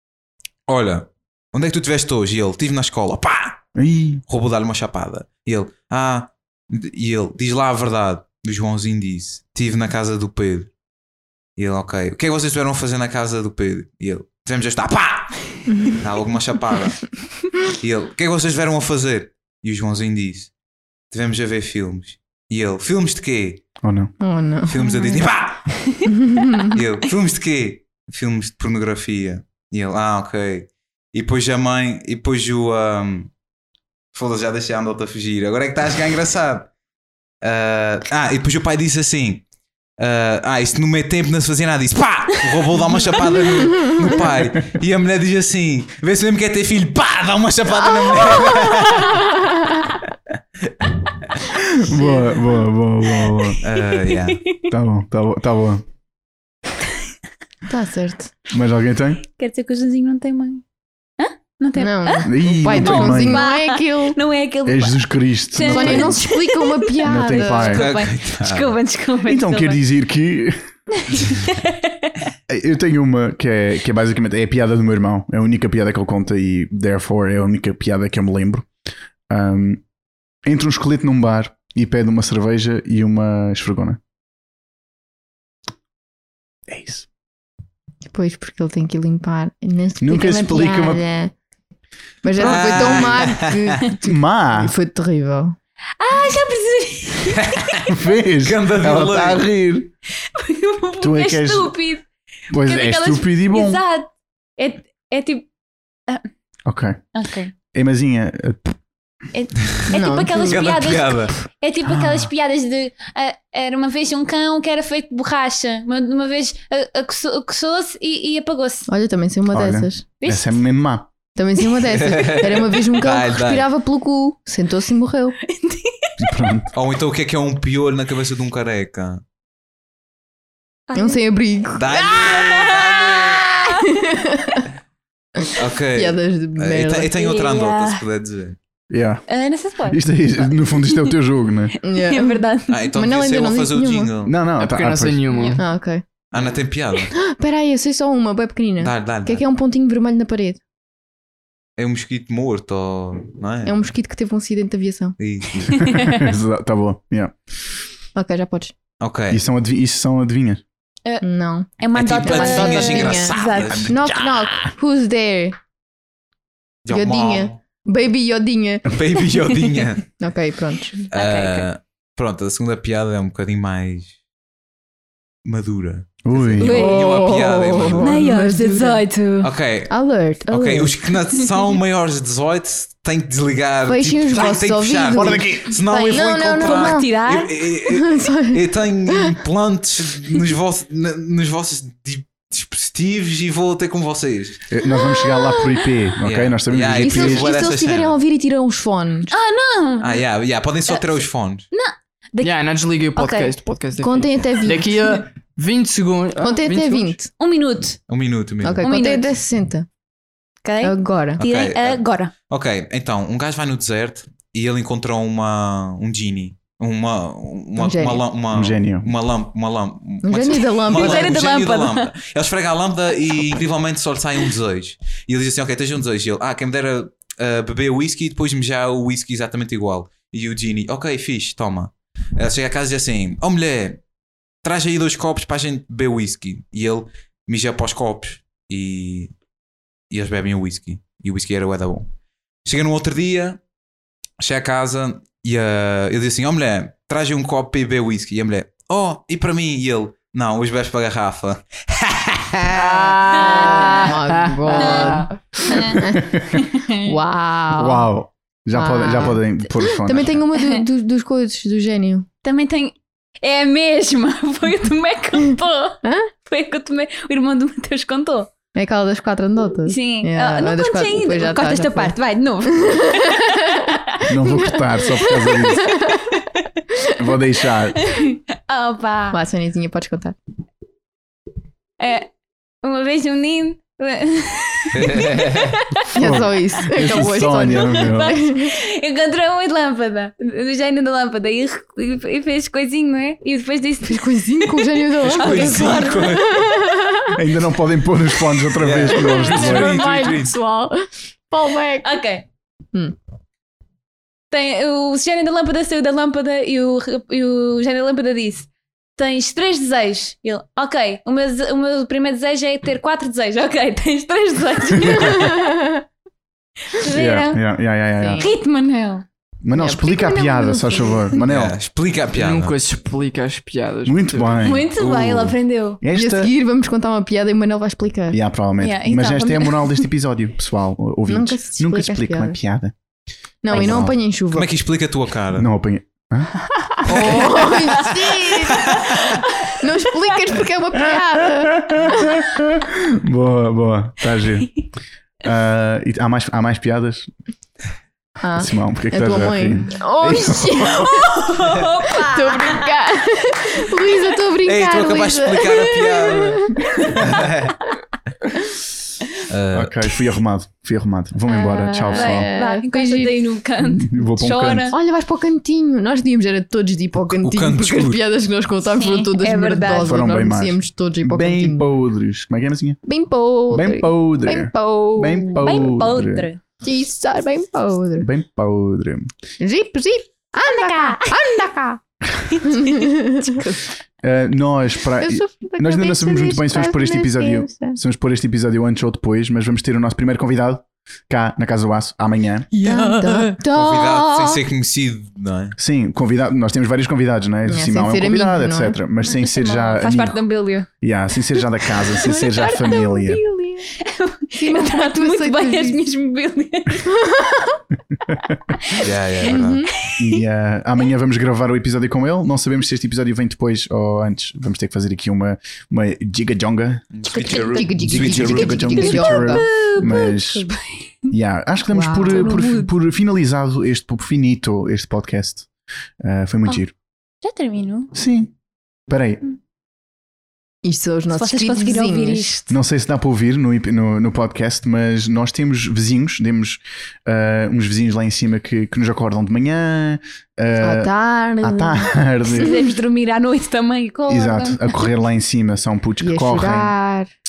Olha, onde é que tu estiveste hoje? E ele, estive na escola, pá! Ih, O robô dá-lhe uma chapada. E ele, ah, e ele, diz lá a verdade. E o Joãozinho diz: Estive na casa do Pedro. E ele, ok, o que é que vocês estiveram a fazer na casa do Pedro? E ele, tivemos a estar, pá! Dá logo uma chapada. E ele, o que é que vocês estiveram a fazer? E o Joãozinho diz: Tivemos a ver filmes. E ele, filmes de quê? ou não? Oh, não. Filmes da Uhum. Disney. Pá! E eu, filmes de quê? Filmes de pornografia. E ele, ah, ok. E depois a mãe, e depois o. Um, Foda-se, já deixei a andota fugir. Agora é que está a chegar engraçado. Ah, ah, e depois o pai disse assim: ah, Ah, isto no meu tempo não se fazia nada disso. Pá! O robô dá uma chapada no, no pai. E a mulher diz assim: Vê se mesmo quer ter filho. Pá! Dá uma chapada na Ah, mulher. Boa, boa, boa, boa, boa. Ah, yeah. Tá bom, tá bom, tá bom. Está Tá certo. Mas alguém tem? Quer dizer que o Joãozinho não tem mãe. Hã? Não tem Não, Ih, o pai do não tem Joãozinho mãe. não é aquele. Não é aquele. É Jesus Cristo. Sim. não Sónia, tem- não se explica uma piada. Não tem pai. Ah, Desculpa, coitado. desculpa, desculpa. Então desculpa. quer dizer que. Eu tenho uma que é, que é basicamente é a piada do meu irmão. É a única piada que ele conta e, therefore, é a única piada que eu me lembro. Ahm, entra um esqueleto num bar e pede uma cerveja e uma esfregona. É isso. Pois, porque ele tem que limpar. Não se Nunca se explica uma- piada. Mas ela foi tão má que Má! foi terrível. Ah, já percebi. Vês? Ganda Ela tá- violão. está a rir. Tu é, é que és- estúpido. Pois Que é é, daquelas- estúpido e bom. Exato. É, é tipo. Ok. É, Ok. Emazinha, É Não, tipo aquelas Ganda piadas. piada. É tipo Ah. aquelas piadas de. ah, era uma vez um cão que era feito de borracha. Uma, uma vez ah, acossou- acossou-se e, e apagou-se. Olha, também sei uma Olha. dessas. Viste? essa é mesmo má. Também sei uma dessas. Era uma vez um cão Dai, que dai. respirava pelo cu. Sentou-se e morreu. Pronto. Ou então o que é que é um piolho na cabeça de um careca? É um sem-abrigo. Dá-lhe! Ah! dá-lhe. ok. Piadas de Ah, e merda. tem- e tem outra Yeah. andota, se puder dizer. Yeah. Ah, não sei se pode. Isto é- no fundo, isto é o teu jogo, não é? É Yeah. verdade. Ah, então Mas devia não, ainda ser eu a não fazer o disse nenhuma. jingle. Não, não. É tá- porque eu ah, não sei pois. nenhuma. Ah, ok. Ana tem piada. Espera aí, eu sei só uma, bem pequenina. Dá-lhe, dá-lhe. O que é que é dá-lhe. um pontinho vermelho na parede? É um mosquito morto, ou... não é? É um mosquito que teve um acidente de aviação. Isso. Exato, tá bom. yeah. Ok, já podes. Ok. Isso, são advi- isso são adivinhas. Não. É uma É tipo andota. adivinhas engraçadas. Exato. Knock, knock. Who's there? Your Iodinha. mom. Baby Yodinha. Baby Iodinha. Ok, pronto. Ah, Pronto, a segunda piada é um bocadinho mais madura. Ui. Ui. Nenhuma piada é madura. Maiores de 18. Ok. Alert, alert. Ok, os que não são maiores de 18 têm que desligar. Fechem os tem- vossos tem que fechar. ouvidos. Fora daqui. Senão Bem, eu vou não, não, encontrar. não. Vou-me retirar. Ah, Eu- eu- eu- Sorry. Eu tenho implantes nos vossos, na- nos vossos di- disposi- detetives e vou ter com vocês. Eh, Nós vamos chegar lá por IP, ok? Yeah. Nós sabemos Yeah, os E Eu se IPs. queria eles, e levar se essa eles estiverem a cena. ouvir e tiram os fones? Uhum. Ah, yeah, yeah, podem só tirar os fones. Yeah, não desliguei o Ok. podcast. o podcast é Contem até 20. fixe. Daqui a 20 segundos. ah, Contem até segundos? 20. Um minuto. Um minuto mesmo. Ok, Um contem minuto. até 60. Ok? Agora. Ok, Tirem eh, agora. Ok, então, um gajo vai no deserto e ele encontra uma, um genie. Uma, uma, Um gênio. uma, lã- uma, Um gênio. uma lâmpada. Uma lâmpada. Um gênio da lâmpada. Mas é era da lâmpada. Ele esfrega a lâmpada e incrivelmente só lhe sai um desejo. E ele diz assim: Ok, tens um desejo. E ele, ah, quem me dera ah, beber whisky e depois mejar o whisky exatamente igual. E o Genie, ok, fixe, toma. Ela chega a casa e diz assim: Oh mulher, traz aí dois copos para a gente beber whisky. E ele mija para os copos e, e eles bebem o whisky. E o whisky era o Eda Bom. Chega no outro dia, chega a casa e ah, ele diz assim: Oh mulher, traz aí um copo para ir beber whisky. E a mulher, Oh, e para mim? E ele, Não, hoje bebes para a garrafa. Ah, God. Uau. Uau! Já, Ah. podem, já podem pôr os fones. Também tem uma do- do- dos coisas, do gênio. Também tem. É a mesma. Foi o Tomé que contou. Foi a que o Tomé, o irmão do Mateus contou. É aquela das quatro anedotas. Sim. Yeah, Ah, não é não das contes quatro, ainda. depois já tá, Corta já esta foi. parte, vai, de novo. Não vou cortar só por causa disso. vou deixar. Opa! Vá, Sonizinha, podes contar. É, uma vez um menino. É só isso. Esta Acabou a Sónia, história. meu. Encontrou uma lâmpada, do gênio da lâmpada, e, e fez coisinho, não é? E depois disse: Fez coisinho com o gênio da assim lâmpada. Ainda não podem pôr os fones outra vez. por causa dos desenhos. pessoal. Paul Mac. Ok. Hum. Tem, o gênio da lâmpada saiu da lâmpada e o, rap- e o gênio da lâmpada disse: Tens três desejos. E Ele, ok, o meu, dese- o meu primeiro desejo é ter quatro desejos. Ok, tens três desejos. Viram? Yeah, yeah, yeah, yeah, yeah. Sim. Rito, Manel. Manel, Yeah, explica a porque não- piada, não só sei. favor. Manel, Yeah, explica a piada. Nunca se explica as piadas. muito bem. Muito Uh, bem, ele aprendeu. E a Esta. seguir vamos contar uma piada e o Manel vai explicar. Yeah, provavelmente. Yeah, então, Mas esta é a vamos- moral deste episódio, pessoal, ouvintes. Nunca se Nunca se explica explica é as uma piada. Não, Ai, e não não. apanhem chuva. Como é que explica a tua cara? Não apanha. Oh, sim! Não explicas porque é uma piada. boa, boa. Está a giro. Ah, e há, mais, há mais piadas? Ah, Simão, porque é que a tua estás a mãe. rir? Oh, shit! Estou a brincar. Luísa, estou a brincar. Ei, É, tu acabaste de Luísa. explicar a piada. Ah, Ok, fui arrumado. Fui arrumado. Vou-me embora. Tchau, pessoal. é. Vá, encosta-te aí no canto. Vou para um Chora. canto. Olha, vais para o cantinho. Nós devíamos era todos de ir para o cantinho, canto porque as escuro. piadas que nós contámos Sim, foram todas é verdade. merdosas. Foram nós bem más. merecíamos todos ir para o Bem cantinho. podres. Como é que é, Massinha? Bem podre. Bem podre. Bem podre. Bem podre. Bem podre. Isso, é bem podre. Bem podre. Zip, zip. Anda cá. Anda cá. Ah, nós, para. Eu sou da Nós ainda não cabeça sabemos muito deste bem se vamos caso pôr este na episódio. ciência. Se vamos pôr este episódio antes ou depois, mas vamos ter o nosso primeiro convidado cá na Casa do Aço amanhã. Dum, dum, dum. Convidado sem ser conhecido, não é? Sim, convidado. Nós temos vários convidados, não é? O Yeah, Simão é sem um ser convidado, amigo, não é? etc. Mas sem ser já. Faz amigo. parte do Ambilio. Yeah, sem ser já da casa, sem ser já da família. Sim, Eu mas tá, trato tu muito aceitas bem as isso. minhas mobílias. Yeah, yeah, é verdade. E ah, amanhã vamos gravar o episódio com ele. Não sabemos se este episódio vem depois ou antes. Vamos ter que fazer aqui uma, uma giga-jonga. Switcheroo. Diga, diga, diga, Switcheroo. diga, diga, diga, Switcheroo. diga. Mas yeah, acho que damos Uau. por, Tô por, por finalizado este, por finito este podcast. Ah, foi muito Ah. giro. Já termino. Sim. Espera aí, Isto são os Se nossos vocês conseguiram ouvir queridinhos. isto. não sei se dá para ouvir no, ep- no, no podcast, mas nós temos vizinhos, temos ah, uns vizinhos lá em cima que, que nos acordam de manhã, À ah, tarde. à Se tarde. quisermos dormir à noite também, com Exato, a correr lá em cima são putos E que a correm chorar.